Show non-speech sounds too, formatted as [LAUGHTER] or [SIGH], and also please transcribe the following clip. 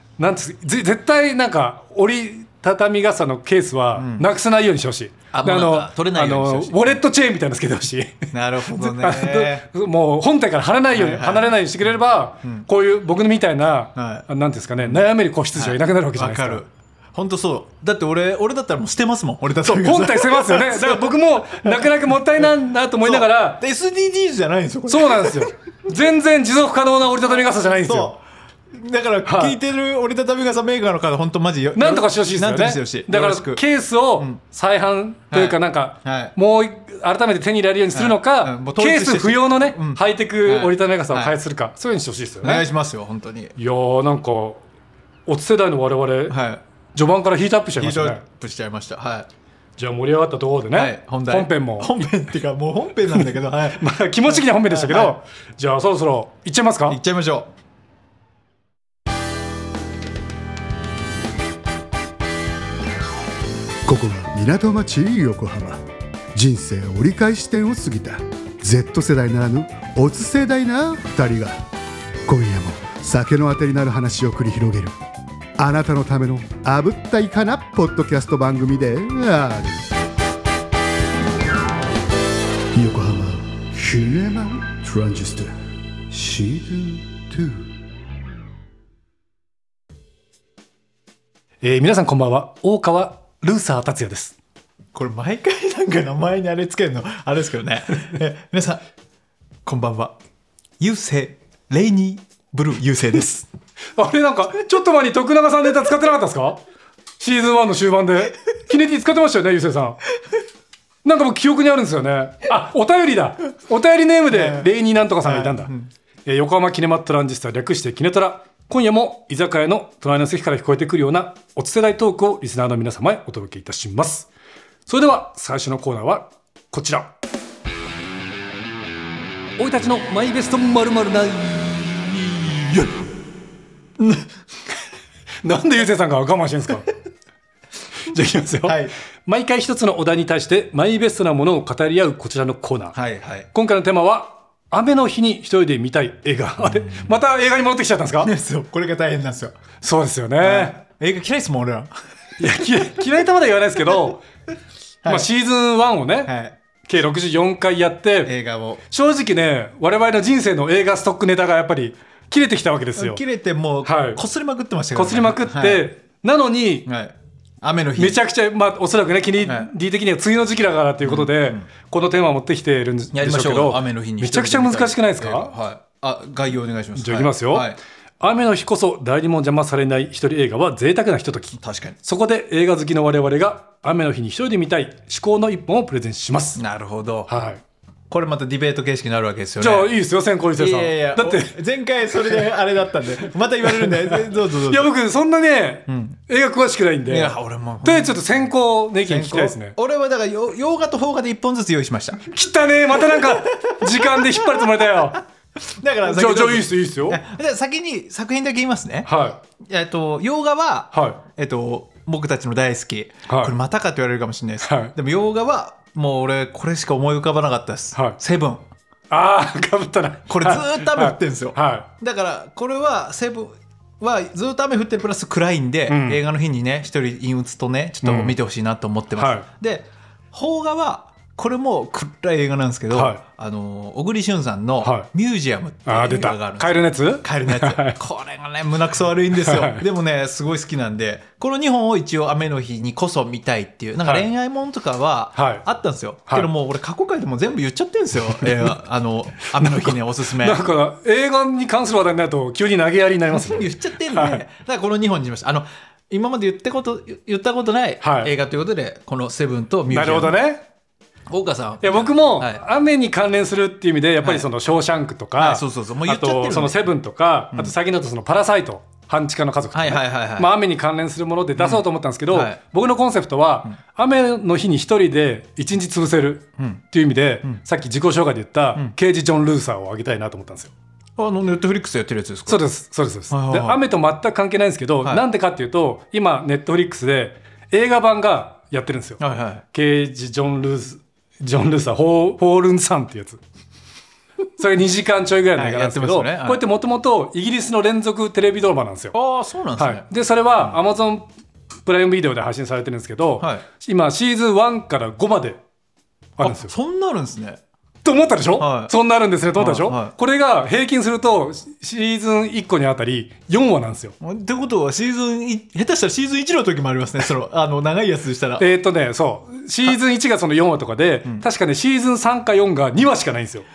なんつぜ絶対なんか折りたたみ傘のケースはなくさないようにしてほしい。あでもうなんか取れないようにしてほしいあのウォレットチェーンみたいなのつけてほしい。なるほどねあのもう本体から離れないように、はいはい離れないようにしてくれれば、こういう僕みたいな、なはんていうんですかね悩める子羊はいなくなるわけじゃなわいですか。かる本当そうだって俺俺だったらもう捨てますもん俺だったそうら本体捨てますよね。だから僕もなかなかもったいないなと思いながらで SDGs じゃないんですよこれそうなんですよ。全然持続可能な折りたたみ傘じゃないんですよそ。うだからはい聞いてる折りたたみ傘メーカーの方本当マジよなんとかしてほしいですよなね。んとかしてほしいだかよらろしくケースを再販というはかいなんか、はいもう一改めて手に入れられるようにするのか、はいうんもう統ケー一してス不要のね、うんハイテクはい折りたたみ傘を開発するか、そういうようにしてほしいですよおね。願いい、しますよ本当にやーなんかオツ世代の我々、は序盤からヒートアップしちゃいいヒましートたアねッ。プしちゃいましたはじゃあ盛り上がったところでいね、はい本題編も。本編っていうかもう本編なんだけ [LAUGHS] どはいま [LAUGHS] あ気持ち的には本編でしたけど、はいじゃあそろそろいっちゃいますかいっちゃいましょここは港町横浜人生折り返し点を過ぎた Z 世代ならぬオツ世代な2人が今夜も酒のあてになる話を繰り広げるあなたのためのあぶったいかなポッドキャスト番組であるシネマトランジスタシーズンえー皆さんこんばんは大川ルーサー達也ですこれ毎回なんか名前にあれつけるのあれですけどねえ皆さんこんばんは優勢レイニーブルー優勢ですあれなんかちょっと前に徳永さんネタ使ってなかったですかシーズン1の終盤でキネティ使ってましたよねゆうせいさんなんか僕記憶にあるんですよねあお便りだお便りネームでレイニーなんとかさんがいたんだ、えー横浜キネマトランジスタ略してキネトラ今夜も居酒屋の隣の席から聞こえてくるようなおつ世代トークをリスナーの皆様へお届けいたしますそれでは最初のコーナーはこちら生いたちのマイベストまるまるない [LAUGHS] なんでゆうせいさんが我慢してるんです [LAUGHS] かじゃあいきますよ、はい毎回一つのお題に対してマイベストなものを語り合うこちらのコーナー、はいはい今回のテーマは雨の日に一人で見たい映画あれまた映画に戻ってきちゃったんですかですよこれが大変なんですよ [LAUGHS] そうですよね、映画嫌いですもん俺らい、や嫌い嫌いとまでは言わないですけど、まあ、シーズン1をね、はい計64回やって映画を正直ね我々の人生の映画ストックネタがやっぱり切れてきたわけですよ切れてもうはいこすりまくってましたけどこすりまくって、はいなのにはい雨の日めちゃくちゃ、まあ、おそらくね、キリはいリ的には梅雨の時期だからということで、このテーマを持ってきてるんでしょうやりましけょうど、雨の日にめちゃくちゃ難しくないです映画かはいあ概要お願いしますじゃあいきますよ、はいはい雨の日こそ誰にも邪魔されない一人映画は贅沢なひととき。確かにそこで映画好きの我々が雨の日に一人で見たい思考の一本をプレゼンします。なるほどはい。これまたディベート形式になるわけですよねじゃあいいですよ、先行一生いさん。やいやいやだって、いお前回それであれだったんで [LAUGHS] また言われるんでどうぞどうぞや僕そんなね、映画詳しくないんで。いや俺もとりあえずちょっと先行の意見聞きたいですね。俺はだからよ洋画と邦画で一本ずつ用意しました汚ねえ、またなんか時間で引っ張るつもりだ [LAUGHS] よ。だからじゃあ、じゃあいいっですよ、いいっすよ。はい。じゃあ先に作品だけ言いますねはえっと洋画は、はいえっと僕たちの大好き、はいこれまたかって言われるかもしれないです、はいでも洋画はもう俺これしか思い浮かばなかったです、はいセブンああ、かぶったな。これずーっと雨降ってんですよはいはだからこれはセブンはずっと雨降ってるプラス暗いんで、ん映画の日にね一人陰鬱とねちょっと見てほしいなと思ってます、うんはで邦画はこれも暗い映画なんですけど、はいあの小栗旬さんのは「ミュージアム」ってい。いうああ、出映画があたるん。ですカエルのやつカエ [LAUGHS] ルのやつ、これがね胸くそ悪いんですよ、はいでもねすごい好きなんでこの2本を一応雨の日にこそ見たいっていうなんかはい恋愛もんとかははいあったんですよ、はいけどもう俺過去回でも全部言っちゃってるんですよ、映画あの雨の日におすす [LAUGHS] めなんか映画に関する話題になると急に投げやりになります [LAUGHS] ね。言っちゃってんで、はいだからこの2本にしましたあの今まで言ったこと言ったことないはい映画ということで、この「セブンと「ミューなジるアほムどね。大川さんいや僕もはい雨に関連するっていう意味でやっぱりその「ショーシャンク」とはかいそうそうそうもう言っあちゃってるんでとその「セブン」とかあと最近だとその「パラサイト」半地下の家族とかねはいはいはいはいまあ雨に関連するもので出そうと思ったんですけうどんはい僕のコンセプトは雨の日に一人で一日潰せるっていう意味でさっき自己紹介で言った刑事ジョン・ルーサーをあげたいなと思ったんですよ。あのネットフリックスやってるやつですかそうです、そうです、そうですはいはいではい雨と全く関係ないんですけど、はいなんでかっていうと、今、ネットフリックスで映画版がやってるんですよ。はいはい刑事ジョン・ルース、ジョン・ルーサー、ホーホールンさんってやつ。それ2時間ちょいぐらいの映画なんですけど、はいやってますよねはいこうやってもともとイギリスの連続テレビドラマなんですよ。ああそうなんですはね、い、でそれは Amazon プライムビデオで配信されてるんですけど、はい今シーズン1から5まであるんあですよ。そんなあるんですねと思ったでしょ、はいそんなあるんですねと思ったでしょ、はいはいこれが平均するとシシーズン1個にあたり4話なんですよ。ってことはシーズンい下手したらシーズン1の時もありますねそ [LAUGHS] のあの長いやつでしたらえーっとね、そう。シーズン1がその4話とかで、確かね、シーズン3か4が2話しかないんですよ。